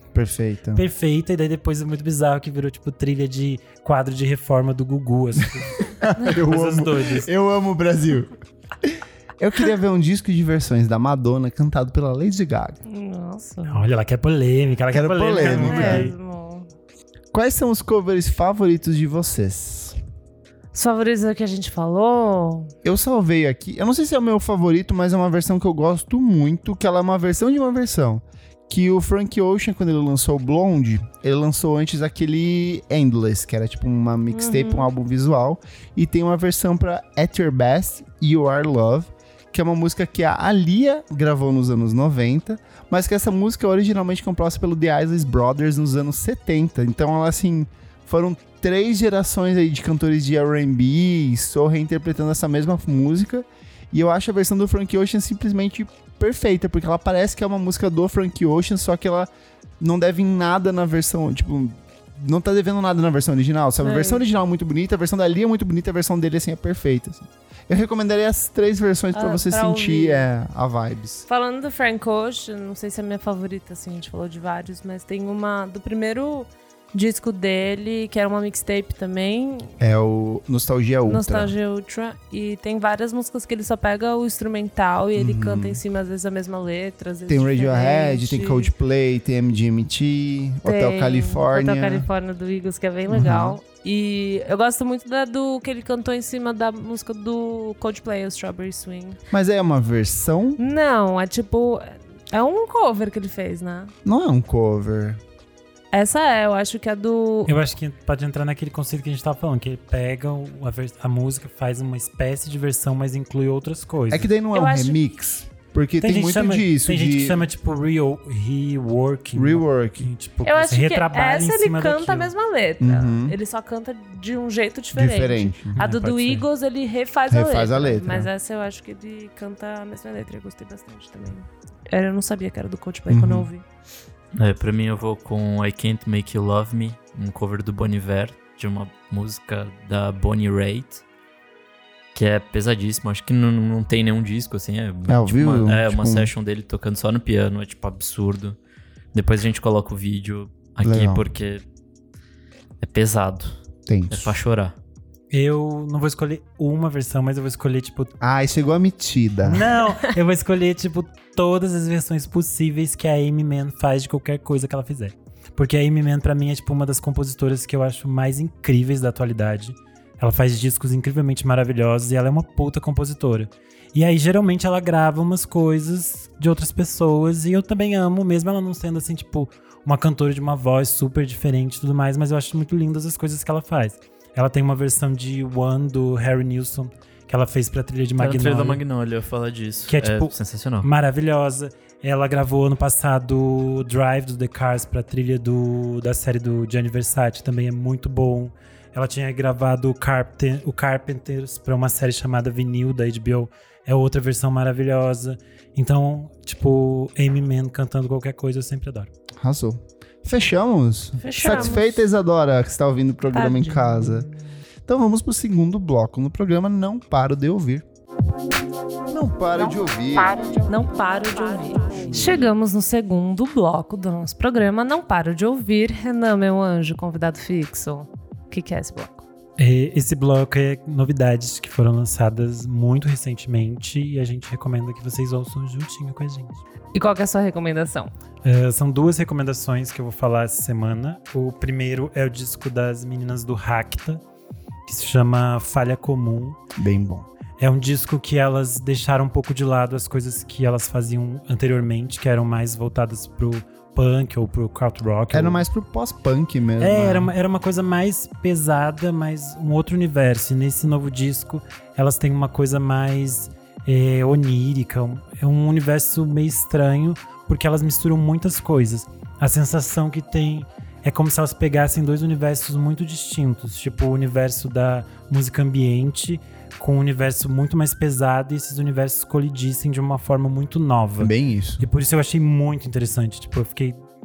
Perfeita. perfeita. E daí depois é muito bizarro que virou tipo trilha de quadro de reforma do Gugu. Assim, Eu coisas amo, doidas. eu amo o Brasil. Eu queria ver um disco de versões da Madonna cantado pela Lady Gaga. Nossa. É Olha, ela quer polêmica, ela quer Quero polêmica. né? polêmica. mulher. Mesmo. Quais são os covers favoritos de vocês? Os favoritos que a gente falou. Eu salvei aqui, eu não sei se é o meu favorito, mas é uma versão que eu gosto muito, que ela é uma versão de uma versão. Que o Frank Ocean, quando ele lançou o Blonde, ele lançou antes aquele Endless, que era tipo uma mixtape, um álbum visual. E tem uma versão pra At Your Best, You Are Love, que é uma música que a Alia gravou nos anos 90, mas que essa música é originalmente composta pelo The Isley Brothers nos anos 70. Então ela, assim, foram três gerações aí de cantores de R&B, só reinterpretando essa mesma música. E eu acho a versão do Frank Ocean simplesmente perfeita, porque ela parece que é uma música do Frank Ocean, só que ela não deve em nada na versão, tipo, não tá devendo nada na versão original, sabe? A É. versão original é muito bonita, a versão da Lia é muito bonita, a versão dele, assim, é perfeita. assim. Eu recomendaria as três versões pra Ah, você pra sentir ouvir. é, a vibes. Falando do Frank Ocean, não sei se é a minha favorita, assim, a gente falou de vários, mas tem uma do primeiro disco dele, que era uma mixtape também, É o Nostalgia Ultra. Nostalgia Ultra. E tem várias músicas que ele só pega o instrumental e ele Uhum. canta em cima, às vezes, a mesma letra. Às vezes Tem Radiohead, é diferente. tem Coldplay, tem MGMT, Hotel Tem California. Uhum. Hotel California do Eagles, que é bem legal. E eu gosto muito da, do que ele cantou em cima da música do Coldplay, o Strawberry Swing. Mas é uma versão, Não, é tipo. É um cover que ele fez, né? não é um cover. Essa é, eu acho que é do. Eu acho que pode entrar naquele conceito que a gente tava falando, que ele pega o- a, vers- a música, faz uma espécie de versão, mas inclui outras coisas. É que daí não é Eu um acho- remix. Porque tem, gente que muito chama- disso. Tem de gente que chama, tipo, reo- reworking. rework. Que, tipo, Eu acho que retrabalha essa em ele cima canta a daquilo. mesma letra. Uhum. Ele só canta de um jeito diferente. Diferente. A É, do, pode do ser. Eagles ele refaz, Refaz a a, letra, letra. Mas essa eu acho que é ele canta a mesma letra. Eu gostei bastante também. Eu não sabia que era do Coldplay Uhum. quando eu ouvi. É, pra mim eu vou com I Can't Make You Love Me, um cover do Bon Iver, de uma música da Bonnie Raitt, que é pesadíssimo, acho que não, não tem nenhum disco, assim, é, É, ao tipo vivo, uma, é, uma tipo- session dele tocando só no piano, é tipo absurdo. Depois a gente coloca o vídeo aqui Legal. porque é pesado, Tem. é pra chorar. Eu não vou escolher uma versão, mas eu vou escolher, tipo. Ai, Ah, chegou a metida. Não, eu vou escolher, tipo, todas as versões possíveis que a Amy Mann faz de qualquer coisa que ela fizer. Porque a Amy Mann, pra mim, é, tipo, uma das compositoras que eu acho mais incríveis da atualidade. Ela faz discos incrivelmente maravilhosos e ela é uma puta compositora. E aí, geralmente, ela grava umas coisas de outras pessoas e eu também amo, mesmo ela não sendo, assim, tipo, uma cantora de uma voz super diferente e tudo mais, mas eu acho muito lindas as coisas que ela faz. Ela tem uma versão de One do Harry Nilsson, que ela fez pra trilha de Tá no trailer da Magnolia. Magnolia, eu falar disso. Que é, tipo, sensacional. Maravilhosa. Ela gravou ano passado Drive do The Cars pra trilha do, da série do Gianni Versace, também é muito bom. Ela tinha gravado o, Carpenter, o Carpenters pra uma série chamada Vinil da HBO, é outra versão maravilhosa. Então, tipo, Amy Mann cantando qualquer coisa eu sempre adoro. Arrasou. Fechamos? Fechamos. Satisfeita, Isadora, que está ouvindo o programa em Tadinho. casa. Então vamos pro segundo bloco. No programa Não Paro de Ouvir. Não paro de ouvir. Não paro de ouvir. Chegamos no segundo bloco do nosso programa. Não paro de ouvir. Renan, meu anjo, convidado fixo. O que, que é esse bloco? É, Esse bloco é novidades que foram lançadas muito recentemente e a gente recomenda que vocês ouçam juntinho com a gente. E qual que é a sua recomendação? É, são duas recomendações que eu vou falar essa semana. O primeiro é o disco das meninas do Racta, que se chama Falha Comum. Bem bom. É um disco que elas deixaram um pouco de lado as coisas que elas faziam anteriormente, que eram mais voltadas pro punk ou pro krautrock. Era ou- mais pro pós-punk mesmo. é, né? era uma, era uma coisa mais pesada, mas um outro universo. E nesse novo disco, elas têm uma coisa mais é, onírica. um- É um universo meio estranho, porque elas misturam muitas coisas. A sensação que tem é como se elas pegassem dois universos muito distintos. Tipo, o universo da música ambiente com um universo muito mais pesado e esses universos colidissem de uma forma muito nova. É Bem isso. E é por isso eu achei muito interessante. Tipo, eu fiquei